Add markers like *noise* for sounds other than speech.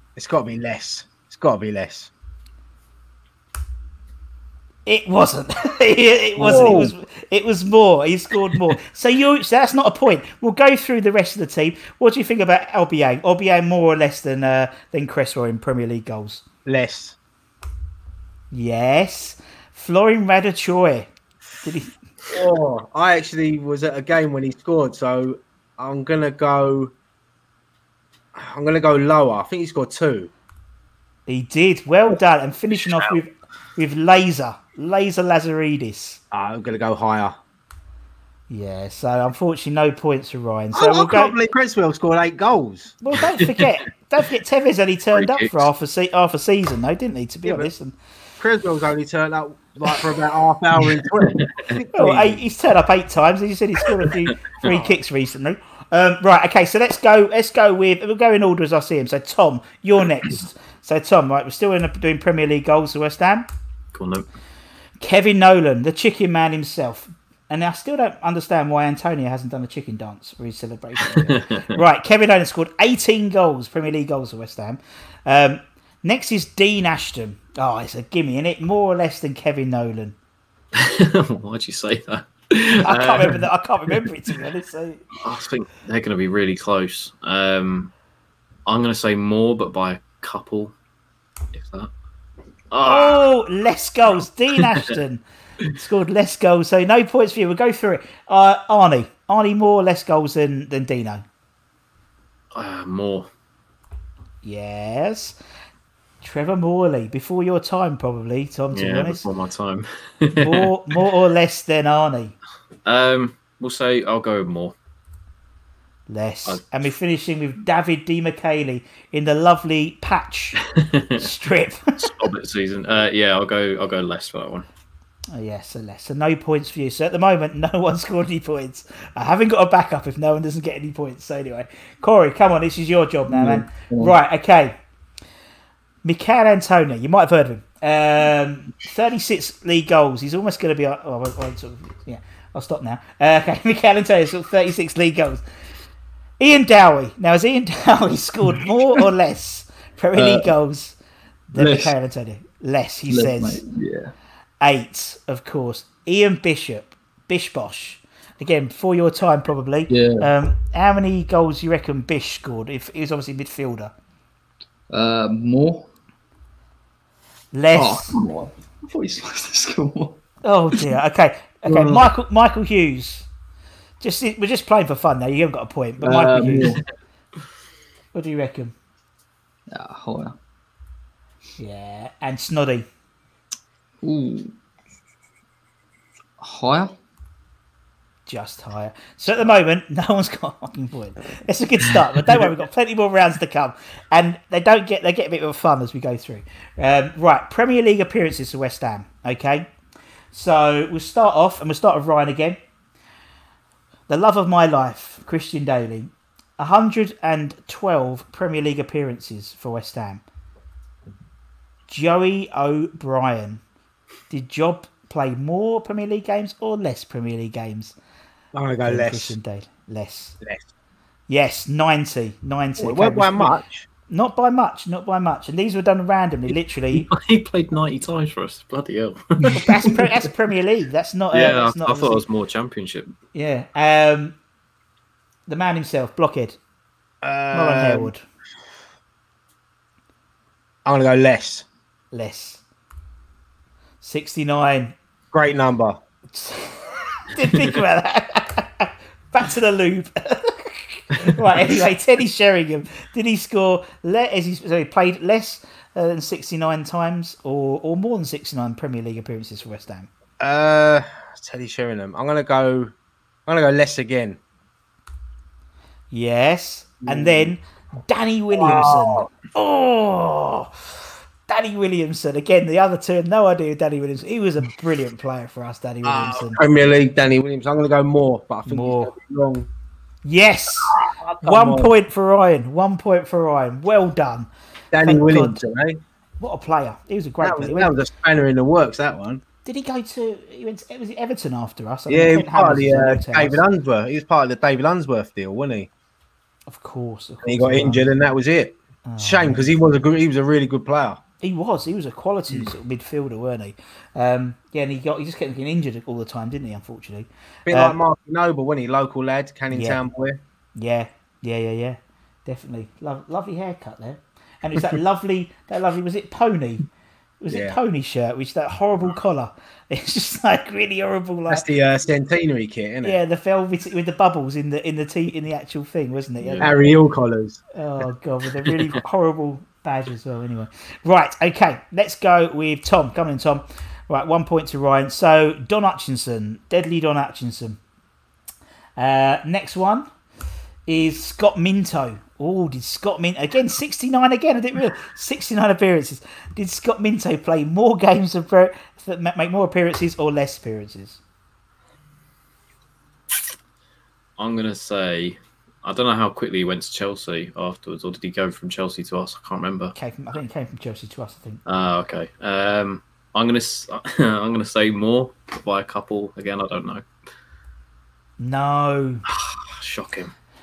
It's got to be less. It's got to be less. It wasn't. *laughs* it wasn't. It was. It was more. He scored more. *laughs* so you. So that's not a point. We'll go through the rest of the team. What do you think about LBA? LBA more or less than uh, than Cresswell in Premier League goals. Less. Yes. Florin Raducioiu. Did he? *laughs* Oh, I actually was at a game when he scored, so I'm gonna go. I'm gonna go lower. I think he scored two. He did. Well done. And finishing off with with Laser. Laser Lazaridis. I'm going to go higher. Yeah, so unfortunately, no points for Ryan. So oh, we'll I can't believe Cresswell scored eight goals. Well, don't forget, *laughs* don't forget, Tevez only turned up for half a, se- half a season, though, didn't he? To be Yeah, honest, and Cresswell's only turned up like for about half an hour in twenty. *laughs* well, eight, he's turned up eight times. As you said, he scored a few *laughs* free kicks recently. Um, right, okay, so let's go. Let's go with. We'll go in order as I see him. So Tom, you're next. so Tom, right, we're still in doing Premier League goals for West Ham. Cool, no. Kevin Nolan, the chicken man himself. And I still don't understand why Antonio hasn't done a chicken dance for his celebration. *laughs* right, Kevin Nolan scored 18 goals, Premier League goals for West Ham. Um, next is Dean Ashton. Oh, it's a gimme, is it? More or less than Kevin Nolan. *laughs* Why'd you say that? I can't remember that. I can't remember it to be honest. So. I think they're going to be really close. Um, I'm going to say more, but by a couple, if that. Ah, Oh, less goals. Dean *laughs* Ashton scored less goals, so no points for you. We'll go through it. Uh, Arnie, Arnie more or less goals than than Dino. uh, more. Yes. Trevor Morley, before your time, probably, Tom, to be Yeah, honest. before my time. More, more or less than Arnie. *laughs* um, we'll say I'll go more. Less. I- And we're finishing with David Di Michele in the lovely patch *laughs* strip. Hobbit season. Uh, yeah, I'll go. I'll go less for that one. Oh, yes, so less. So no points for you. So at the moment, *laughs* no one scored any points. I haven't got a backup if no one doesn't get any points. So anyway, Corey, come on, this is your job now, man. Right, okay. Michail Antonio, you might have heard of him. Um, 36 league goals. He's almost going to be. Oh, I won't- I won't sort of, yeah, I'll stop now. Uh, *laughs* okay, Michail Antonio, sort of 36 league goals. Ian Dowie. Now, has Ian *laughs* Dowie scored more or less Premier League goals than less. Michail Antonio? Less, he Less, says mate. Yeah. eight, of course. Ian Bishop, Bish Bosh. Again, before your time, probably. Yeah. Um, how many goals do you reckon Bish scored? If he was obviously midfielder, Uh, more. Oh, less. on. I thought were supposed to score more. Oh, dear. Okay, okay. Uh. *laughs* Michael Michael Hughes. Just we're just playing for fun now. You haven't got a point, but Michael Uh, Hughes. more. What do you reckon? Higher. Yeah, and Snoddy. Ooh. Higher? Just higher. So at the moment, *laughs* no one's got a fucking point. It's a good start, but don't worry, we've got plenty more rounds to come, and they don't get they get a bit of fun as we go through. Um, right, Premier League appearances for West Ham. Okay, so we'll start off, and we'll start with Ryan again. The love of my life, Christian Dailly, 112 Premier League appearances for West Ham. Joey O'Brien, did Job play more Premier League games or less Premier League games? I'm going to go less. Christian Dailly? Less. Less. Yes, 90. 90. Well, it Okay, weren't by much. Not by much, not by much. And these were done randomly, literally. *laughs* he played 90 times for us. Bloody hell. that's, pre- that's Premier League. That's not. *laughs* Uh, yeah, I, that's I not thought it was more championship. Yeah. Um, the man himself, Blockhead. Lauren Um, Harewood. I'm gonna go less. Less. 69. Great number. *laughs* Didn't think about that. Back to the loop. *laughs* right, anyway, Teddy Sheringham. Did he score, le- as he, so he played less uh, than 69 times or, or more than 69 Premier League appearances for West Ham? Uh, Teddy Sheringham. I'm gonna go. I'm gonna go less again. Yes. And then Danny Williamson. Oh. Danny Williamson. Again, the other two no idea who Danny Williamson. He was a brilliant player for us, Danny Williamson. Premier League, Danny Williamson. I'm gonna go more, but I think More. more. wrong. Yes. Come One on. point for Ryan. One point for Ryan. Well done. Danny Thank Williamson. Eh? What a player. He was a great That was, player. that was a spanner in the works. That one. Did he go to? He went. To, was it Everton after us? I Yeah, he was part of the uh. David Unsworth. He was part of the David Unsworth deal, wasn't he? Of course. Of course And he got was. injured, and that was it. Oh, Shame because he was a good, he was a really good player. He was. He was a quality Hmm. sort of midfielder, weren't he? Um, yeah, and he got. He just kept getting injured all the time, didn't he? Unfortunately. bit Uh, like Mark Noble, wasn't he? Local lad, Canning Yeah. Town boy. Yeah, yeah, yeah, yeah. Definitely. Lo- lovely haircut there. And it's that *laughs* lovely, that lovely, was it pony? Was it pony shirt? Which that horrible collar. *laughs* It's just like really horrible. Like That's the uh, centenary kit, isn't it? yeah, the velvet with the bubbles in the in the tea in the actual thing, wasn't it? Yeah. Harry Hill collars. Oh god, with a *laughs* really horrible badge as well. Anyway, right, okay, let's go with Tom. Come in, Tom. Right, one point to Ryan. So Don Hutchinson, deadly Don Hutchinson. Uh, next one is Scott Minto. Oh, did Scott Minto again? Sixty nine again. I didn't realize sixty nine appearances. Did Scott Minto play more games of that make more appearances or less appearances? I'm gonna say I don't know how quickly he went to Chelsea afterwards, or did he go from Chelsea to us? I can't remember. Came from, I think he came from Chelsea to us. I think. Ah, okay. Um, I'm gonna s- *laughs* I'm gonna say more by a couple again. I don't know. No. *sighs* Shocking.